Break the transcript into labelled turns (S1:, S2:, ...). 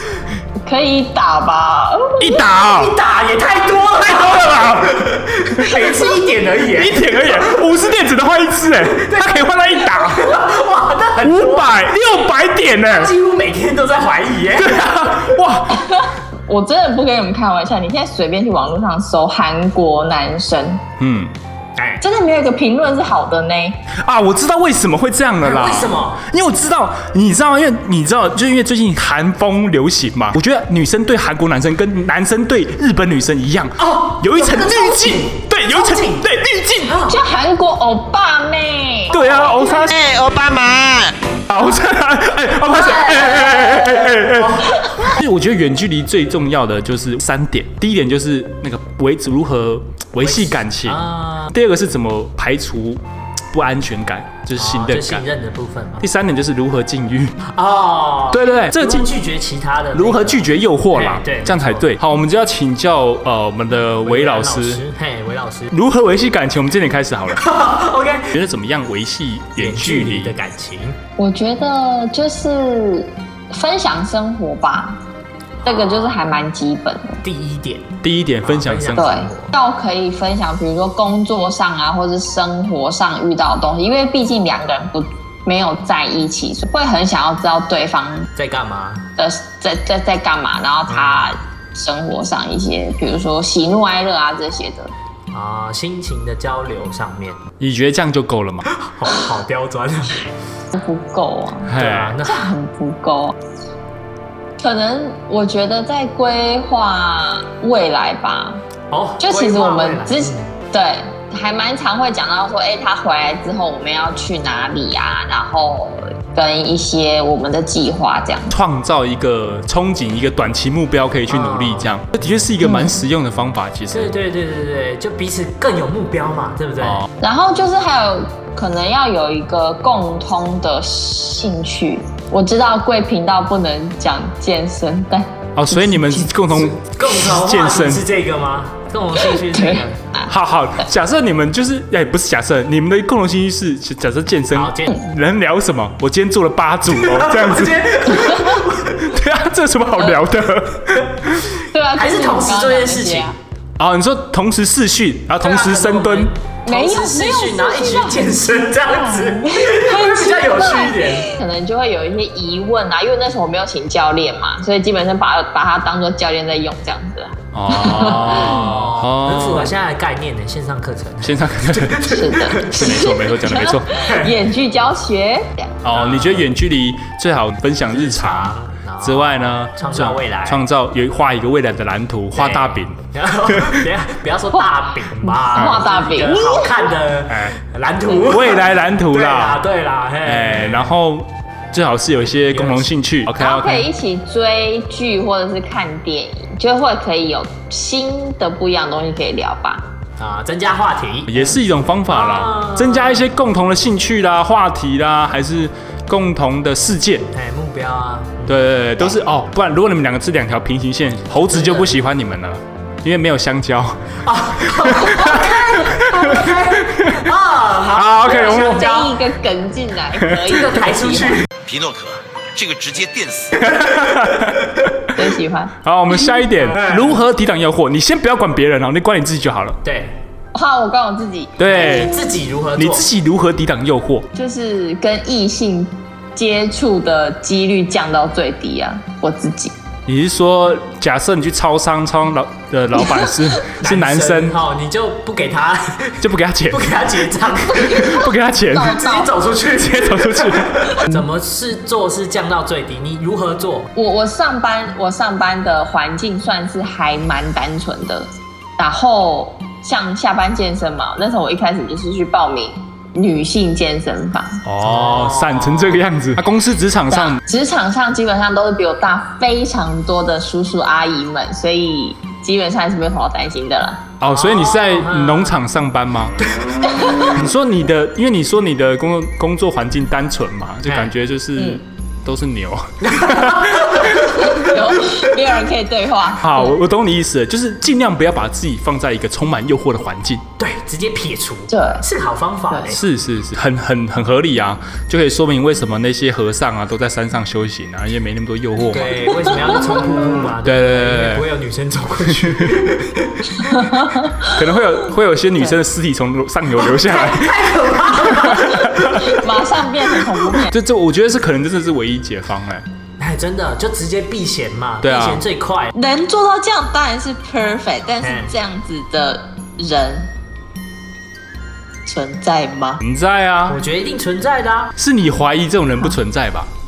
S1: 可以打吧？
S2: 一打、啊
S3: 一打也太多了，
S2: 太多了吧？
S3: 累积一点而
S2: 一
S3: 已。
S2: 点而已，五十点只能换一次哎，他可以换到一打，
S3: 哇，那很
S2: 五
S3: 多，
S2: 百六百点呢。
S3: 几乎每天都在怀疑耶。
S2: 对啊，哇，
S1: 我真的不跟你们开玩笑，你现在随便去网络上搜韩国男生，
S2: 嗯
S3: 哎，
S1: 真的没有一个评论是好的呢。
S2: 啊，我知道为什么会这样了啦。
S3: 哎为什么？
S2: 因为我知道，你知道吗，因为你知道，就是因为最近韩风流行嘛，我觉得女生对韩国男生跟男生对日本女生一样，
S3: 哦
S2: 有一层
S3: 有那
S2: 滤
S3: 个憧
S2: 镜
S3: 憬，
S2: 对，有一层
S3: 憧憬
S2: 对滤镜。
S1: 就韩国欧巴妹，
S2: 对
S3: 哦
S2: 啊，欧巴，
S4: 哎、奥巴马，
S2: 啊欧巴，哎，欧巴，
S3: 哦
S2: 哎哎哎哎哎哎。所以我觉得远距离最重要的就是三点，第一点就是那个维如何维系感情，
S3: 啊，
S2: 第二个是怎么排除不安全感，就是信
S3: 哦
S2: 任
S3: 就信
S2: 感。
S3: 任的部分嘛
S2: 第。三点就是如何禁欲，
S3: 哦，
S2: 对对对，这
S3: 如
S2: 个禁
S3: 何拒绝其他的？
S2: 如何拒？绝诱惑啦
S3: 哎，对
S2: 这样才对。好，我们就要请教呃我们的韦老师，，嗯
S3: 嘿，韦老师
S2: 如何维系感情，我们这点开始 好了。
S3: ，OK，
S2: 觉得怎么样维系远距离
S3: 的？感情，
S1: 我觉得就是分享生活吧，这个就是还蛮基本的。
S3: 第一点，
S2: 第一点，分享生
S1: 对
S2: 活。
S3: 生活，
S1: 要可以分享，比如说工作上啊，或是生活上遇到的东西，因为毕竟两个人不没有在一起，所以会很想要知道对方
S3: 在干嘛？
S1: 的在在在干嘛，然后他生活上一些，比如说喜怒哀乐啊这些的。
S3: 啊，心情的交流上面，
S2: 你觉得这样就够了吗？
S3: 好好刁 钻啊！
S1: 不够啊，
S3: 对啊，
S2: 嘿
S3: 那
S1: 这很不够啊。可能我觉得在规划未来吧，
S3: 哦，
S1: 就其实我们之
S3: 前
S1: 对还蛮常会讲到说，哎、他回来之后我们要去哪里啊？然后跟一些我们的计划这样。
S2: 创造一个憧憬，一个短期目标可以去努力，这样这的确是一个蛮实用的方法。其
S3: 对
S2: 实，
S3: 对对对对，就彼此更有目标嘛，对不对？
S2: 哦
S1: 然后就是还有可能要有一个共通的兴趣。我知道贵频道不能讲健身，但
S2: 哦，所以你们共同
S3: 共同话
S2: 健身
S3: 题是这个吗？共同兴趣是 这
S1: 对
S3: 个。
S2: 好好，假设你们就是哎，不是假设，你们的共同兴趣是假设健身，
S3: 好，健
S2: 能聊什么？我今天做了八组 哦，这样子
S3: 今。天
S2: 对啊，这有什么好聊 的？
S1: 对啊，
S3: 还是
S1: 就你
S3: 同时
S1: 刚刚
S3: 做这件
S1: 讲那
S3: 事
S1: 些
S3: 情
S1: 啊，
S2: 哦，你说同时视讯，然后
S3: 啊
S2: 同时深蹲，
S1: 没有
S3: 同时视
S1: 没有
S3: 讯，然后一起去健身这样子，
S1: 很
S3: 会比
S1: 奇
S3: 较
S1: 怪
S3: 有趣一点。
S1: 可能就会有一些疑问啊，因为那时候我没有请教练嘛，所以基本上把把他当做教练在用这样子啊。
S2: 哦
S3: 哦， 很符合现在的概念的线上课程。
S2: 线上课程，
S1: 是的，
S2: 没错没错，讲的没 错。
S1: 远距教学这样。
S2: 哦，你觉得远距离最好分享日常
S3: 日常
S2: 之外呢？
S3: 创造未来
S2: 创造有画一个未来的蓝图，画大 饼。
S3: 对，不要不要说大饼吧，
S1: 画大饼
S3: 一个好看的蓝图，
S2: 哎未来蓝图
S3: 对啊
S2: 啦
S3: 啦，，对啦，嘿，
S2: 哎，然后最好是有一些共同兴趣。OK
S1: 然后可以
S2: OK，
S1: 一起追剧或者是看电影，就会可以有新的不一样的东西可以聊吧。
S3: 啊，增加话题，
S2: 也是一种方法啦
S3: 啊，
S2: 增加一些共同的兴趣啦、话题啦，还是共同的世界。
S3: 哎，目标啊，
S2: 对对对，都是哦，不然如果你们两个是两条平行线，猴子就不喜欢你们了，因为没有香蕉。
S3: 啊，好，
S2: 好，OK，我们
S1: 想编一个梗进来，可以
S3: 这个抬 出去，
S5: 皮诺可，这个直接电死。
S1: 最喜欢。
S2: 好，我们下一点， 如何抵挡诱惑？你先不要管别人哦，你管你自己就好了。
S3: 对，
S1: 好，我告诉我自己，
S2: 对，
S3: 自己如何做，
S2: 你自己如何抵挡诱惑？
S1: 就是跟异性接触的几率降到最低啊，我自己。
S2: 你是说，假设你去超商，超商老的老板是是 男生，
S3: 哦，你就不给他，
S2: 就不给他钱
S3: 不，给他结 账，
S2: 不给他钱，
S3: 直接走出去，
S2: 直接走出去。
S3: 怎么是做是降到最低？你如何做？
S1: 我我上班我上班的环境算是还蛮单纯的，然后像下班健身嘛，那时候我一开始就是去报名女性健身房，
S2: 哦，闪成这个样子，他啊公司职场上
S1: 职场上基本上都是比我大非常多的叔叔阿姨们，所以基本上还是没有什么好担心的啦。
S2: 哦，所以你是在
S3: 哦嗯
S2: 农场上班吗？
S3: 哦
S2: 你说你的，因为你说你的工作工作环境单
S3: 哎
S2: 纯嘛，就感觉就是
S1: 嗯
S2: 都是牛，
S1: 有没有人人可以对话。
S2: 好，我我懂你意思了，就是尽量不要把自己放在一个充满诱惑的环境。
S3: 对，直接撇除，
S1: 对
S3: 是个好方法嘞。
S2: 是是是，很很很合理啊，就可以说明为什么那些和尚啊都在山上修行啊，因为没那么多诱惑嘛。
S3: 对，为什么要冲瀑布嘛？
S2: 对对
S3: 不
S2: 对对
S3: 因为不会有女生走过去，
S2: 可能会有会有些女生的尸体从上游流下来，
S1: 马上变成恐怖片。
S2: 这这我觉得是可能真的是唯一解方哎、
S3: 哎，真的就直接避嫌嘛，
S2: 对啊
S3: 避嫌最快。
S1: 能做到这样当然是 perfect，但是这样子的人存在吗？
S2: 存在啊
S3: 我，觉得一定存在的啊。
S2: 是你怀疑这种人不存在吧？